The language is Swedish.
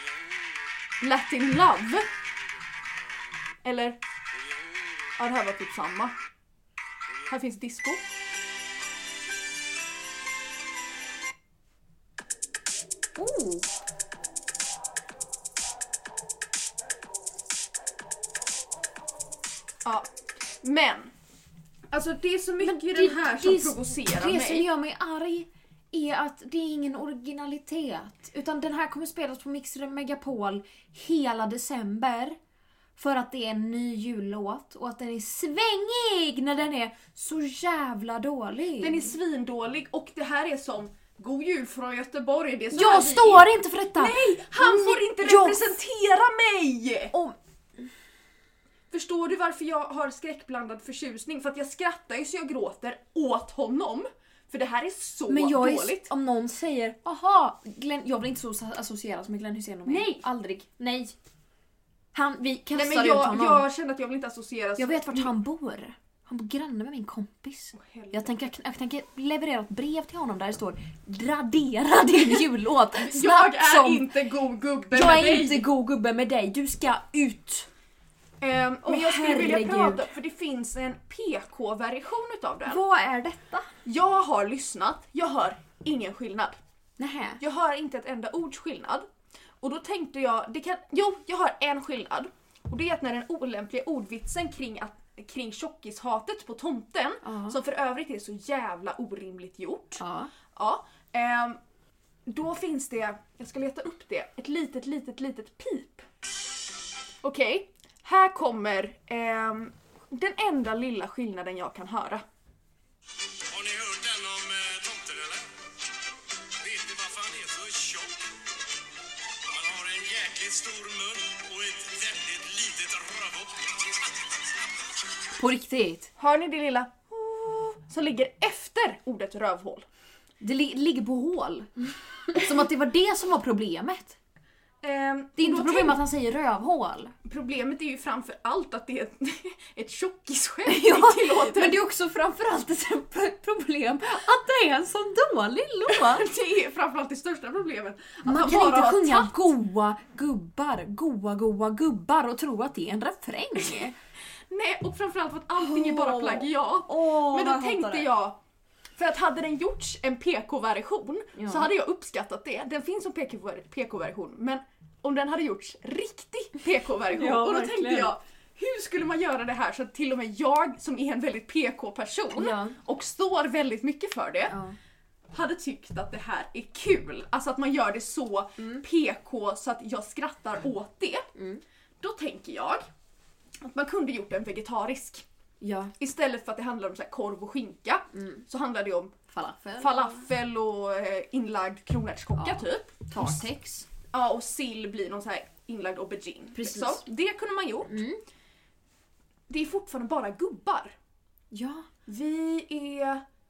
Latin Love. Eller... Ja, det här var typ samma. Här finns disco. Oh. Ja. Men. Alltså det är så mycket i det- den här det som är s- provocerar Det mig. som gör mig arg är att det är ingen originalitet. Utan den här kommer spelas på Mix Megapol hela december. För att det är en ny jullåt och att den är svängig när den är så jävla dålig. Den är svindålig och det här är som God Jul från Göteborg. Det är så här jag vi- står inte för detta! Nej! Han får Ni- inte jag- representera mig! Om, Förstår du varför jag har skräckblandad förtjusning? För att jag skrattar ju så jag gråter åt honom. För det här är så men jag är, dåligt. om någon säger aha, Glenn, jag blir inte så associerad med Glenn Hysén och mig. Nej. Aldrig. Nej. Han, vi kastar Nej, men ut jag, honom. jag känner att jag vill inte associeras. Jag vet vart han bor. Han bor granne med min kompis. Helvete. Jag tänker, jag tänker leverera ett brev till honom där det står Radera din jullåt! Jag Snabbt är som! inte god gubbe jag med är dig. inte god gubbe med dig, du ska ut! Ehm, men Åh, jag skulle vilja herregud. prata, för det finns en PK-version utav den. Vad är detta? Jag har lyssnat, jag hör ingen skillnad. Nähä. Jag hör inte ett enda ords skillnad. Och då tänkte jag, det kan, jo jag hör en skillnad. Och det är att när den olämpliga ordvitsen kring, att, kring tjockishatet på tomten, Ja. som för övrigt är så jävla orimligt gjort. Ja. Ja, ehm, då finns det, jag ska leta upp det, ett litet, litet, litet pip. Okej, här kommer ehm, den enda lilla skillnaden jag kan höra. Har ni hört den om eh, tomten eller? Vet ni varför han är så tjock? Han har en jäkligt stor mun och ett väldigt litet rövhål. På riktigt. Hör ni det lilla som ligger efter ordet rövhål? Det li- ligger på hål. Som att det var det som var problemet. Ehm, Det är inte då problem att han säger rövhål. tänk- problemet är ju framför allt att det är ett, ett tjockisskämt Ja, vi tillåter. Men det är också framförallt ett pro- problem att det är en sån dålig låt. det är framförallt det största problemet. Att Man han kan bara inte har sjunga tatt- goa gubbar, goa goa gubbar och tro att det är en refräng. Nej, och framförallt för att allting är bara Åh. plagiat. Åh, vad Men då jag hatar tänkte det. jag, för att hade den gjorts en PK-version Ja. så hade jag uppskattat det. Den finns som PK-version, men om den hade gjorts riktig PK-version, Ja, och då verkligen. tänkte jag hur skulle man göra det här så att till och med jag som är en väldigt PK-person Ja. och står väldigt mycket för det Ja. hade tyckt att det här är kul, alltså att man gör det så PK så att jag skrattar åt det. Mm. Då tänker jag att man kunde gjort en vegetarisk. Ja. Istället för att det handlar om så här korv och skinka Mm. så handlar det om Falafel. falafel och eh, inlagd kronärtskocka Ja. typ. Tartex. Ja, och sill blir någon så här inlagd aubergine. liksom. Precis. Det kunde man gjort. Mm. Det är fortfarande bara gubbar. Ja. Vi är